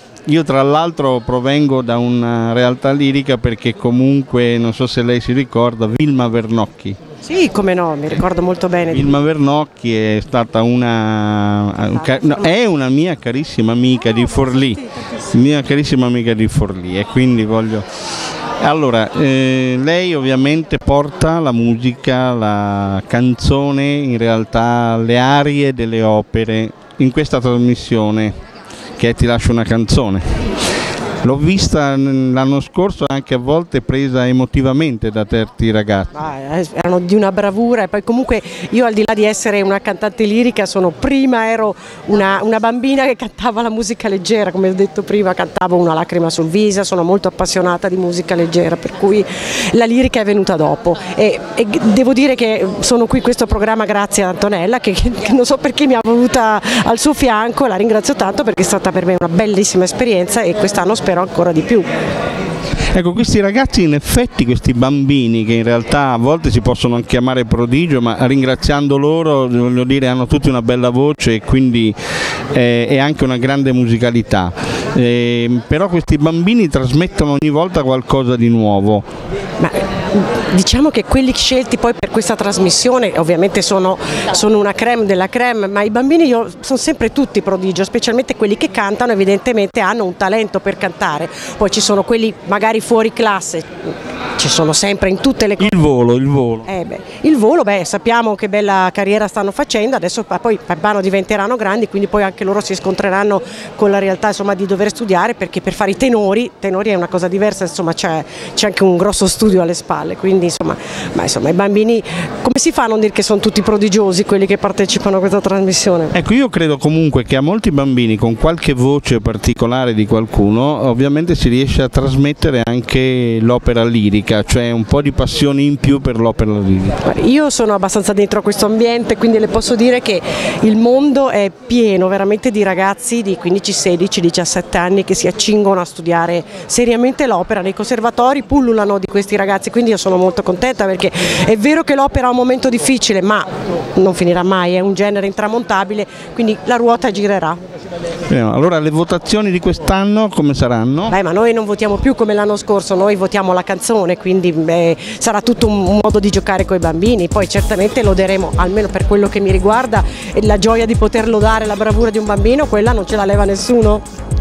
Io tra l'altro provengo da una realtà lirica perché comunque, non so se lei si ricorda, Vilma Vernocchi. Sì, come no, mi ricordo molto bene. Vilma Vernocchi è stata una, no, è una mia carissima amica di Forlì, mia carissima amica di Forlì e quindi voglio... Allora, eh, lei ovviamente porta la musica, la canzone, in realtà le arie delle opere in questa trasmissione che Ti lascio una canzone. L'ho vista l'anno scorso anche a volte presa emotivamente da certi ragazzi. Ah, erano di una bravura e poi comunque io al di là di essere una cantante lirica sono prima ero una, una bambina che cantava la musica leggera, come ho detto prima cantavo una lacrima sul viso, sono molto appassionata di musica leggera per cui la lirica è venuta dopo e, e devo dire che sono qui questo programma grazie a Antonella che, che non so perché mi ha voluta al suo fianco, la ringrazio tanto perché è stata per me una bellissima esperienza e quest'anno spero però ancora di più. Ecco, questi ragazzi in effetti, questi bambini che in realtà a volte si possono chiamare prodigio, ma ringraziando loro, voglio dire, hanno tutti una bella voce e quindi eh, e anche una grande musicalità. Eh, però questi bambini trasmettono ogni volta qualcosa di nuovo. Ma Diciamo che quelli scelti poi per questa trasmissione ovviamente sono, sono una creme della creme, ma i bambini io, sono sempre tutti prodigio, specialmente quelli che cantano evidentemente hanno un talento per cantare, poi ci sono quelli magari fuori classe, ci sono sempre in tutte le cose. Il volo, il volo. Eh beh, il volo, beh, sappiamo che bella carriera stanno facendo, adesso poi man mano diventeranno grandi, quindi poi anche loro si scontreranno con la realtà insomma, di dover studiare, perché per fare i tenori, tenori è una cosa diversa, insomma c'è anche un grosso studio alle spalle, quindi insomma, ma insomma i bambini come si fa a non dire che sono tutti prodigiosi quelli che partecipano a questa trasmissione? Ecco io credo comunque che a molti bambini con qualche voce particolare di qualcuno ovviamente si riesce a trasmettere anche l'opera lirica, cioè un po' di passione in più per l'opera lirica. Io sono abbastanza dentro a questo ambiente quindi le posso dire che il mondo è pieno veramente di ragazzi di 15, 16, 17 anni che si accingono a studiare seriamente l'opera, nei conservatori pullulano di questi ragazzi quindi io sono molto contenta perché è vero che l'opera ha un momento difficile ma non finirà mai, è un genere intramontabile, quindi la ruota girerà. Allora le votazioni di quest'anno come saranno? Beh, ma noi non votiamo più come l'anno scorso, noi votiamo la canzone, quindi beh, sarà tutto un modo di giocare con i bambini, poi certamente loderemo, almeno per quello che mi riguarda, la gioia di poter lodare la bravura di un bambino, quella non ce la leva nessuno.